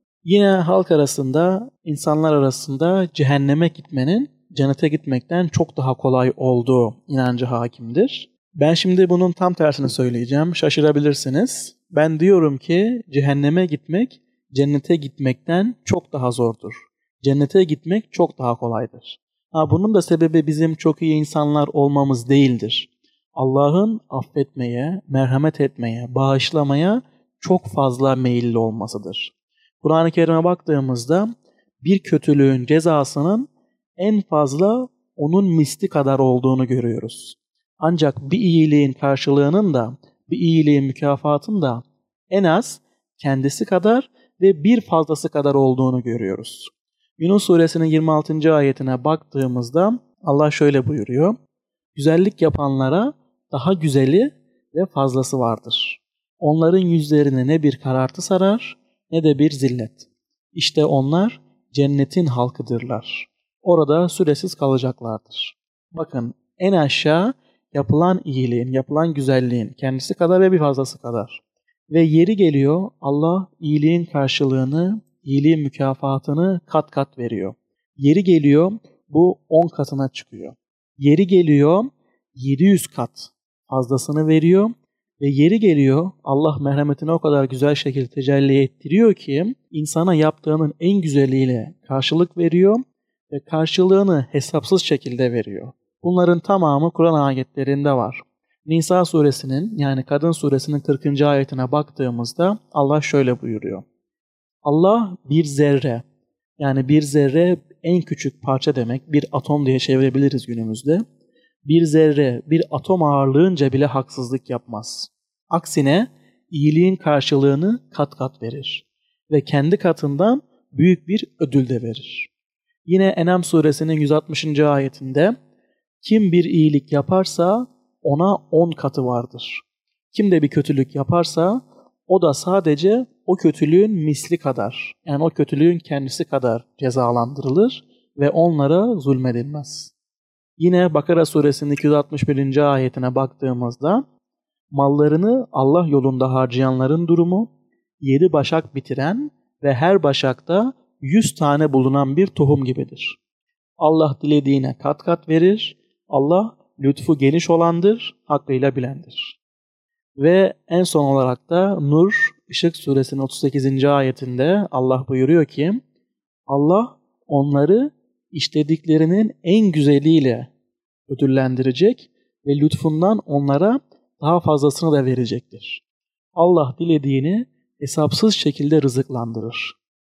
Yine halk arasında, insanlar arasında cehenneme gitmenin cennete gitmekten çok daha kolay olduğu inancı hakimdir. Ben şimdi bunun tam tersini söyleyeceğim. Şaşırabilirsiniz. Ben diyorum ki cehenneme gitmek cennete gitmekten çok daha zordur. Cennete gitmek çok daha kolaydır. Ha, bunun da sebebi bizim çok iyi insanlar olmamız değildir. Allah'ın affetmeye, merhamet etmeye, bağışlamaya çok fazla meyilli olmasıdır. Kur'an-ı Kerim'e baktığımızda bir kötülüğün cezasının en fazla onun misli kadar olduğunu görüyoruz. Ancak bir iyiliğin karşılığının da, bir iyiliğin mükafatının da en az kendisi kadar ve bir fazlası kadar olduğunu görüyoruz. Yunus suresinin 26. ayetine baktığımızda Allah şöyle buyuruyor. Güzellik yapanlara daha güzeli ve fazlası vardır. Onların yüzlerine ne bir karartı sarar ne de bir zillet. İşte onlar cennetin halkıdırlar. Orada süresiz kalacaklardır. Bakın en aşağı yapılan iyiliğin, yapılan güzelliğin kendisi kadar ve bir fazlası kadar. Ve yeri geliyor Allah iyiliğin karşılığını, iyiliğin mükafatını kat kat veriyor. Yeri geliyor bu 10 katına çıkıyor. Yeri geliyor 700 kat fazlasını veriyor ve yeri geliyor Allah merhametine o kadar güzel şekilde tecelli ettiriyor ki insana yaptığının en güzeliyle karşılık veriyor ve karşılığını hesapsız şekilde veriyor. Bunların tamamı Kur'an ayetlerinde var. Nisa suresinin yani Kadın suresinin 40. ayetine baktığımızda Allah şöyle buyuruyor. Allah bir zerre yani bir zerre en küçük parça demek bir atom diye çevirebiliriz günümüzde. Bir zerre bir atom ağırlığınca bile haksızlık yapmaz. Aksine iyiliğin karşılığını kat kat verir ve kendi katından büyük bir ödül de verir. Yine Enam suresinin 160. ayetinde kim bir iyilik yaparsa ona on katı vardır. Kim de bir kötülük yaparsa o da sadece o kötülüğün misli kadar yani o kötülüğün kendisi kadar cezalandırılır ve onlara zulmedilmez. Yine Bakara suresinin 261. ayetine baktığımızda mallarını Allah yolunda harcayanların durumu yedi başak bitiren ve her başakta yüz tane bulunan bir tohum gibidir. Allah dilediğine kat kat verir, Allah lütfu geniş olandır, hakkıyla bilendir. Ve en son olarak da Nur, Işık suresinin 38. ayetinde Allah buyuruyor ki, Allah onları işlediklerinin en güzeliyle ödüllendirecek ve lütfundan onlara daha fazlasını da verecektir. Allah dilediğini hesapsız şekilde rızıklandırır.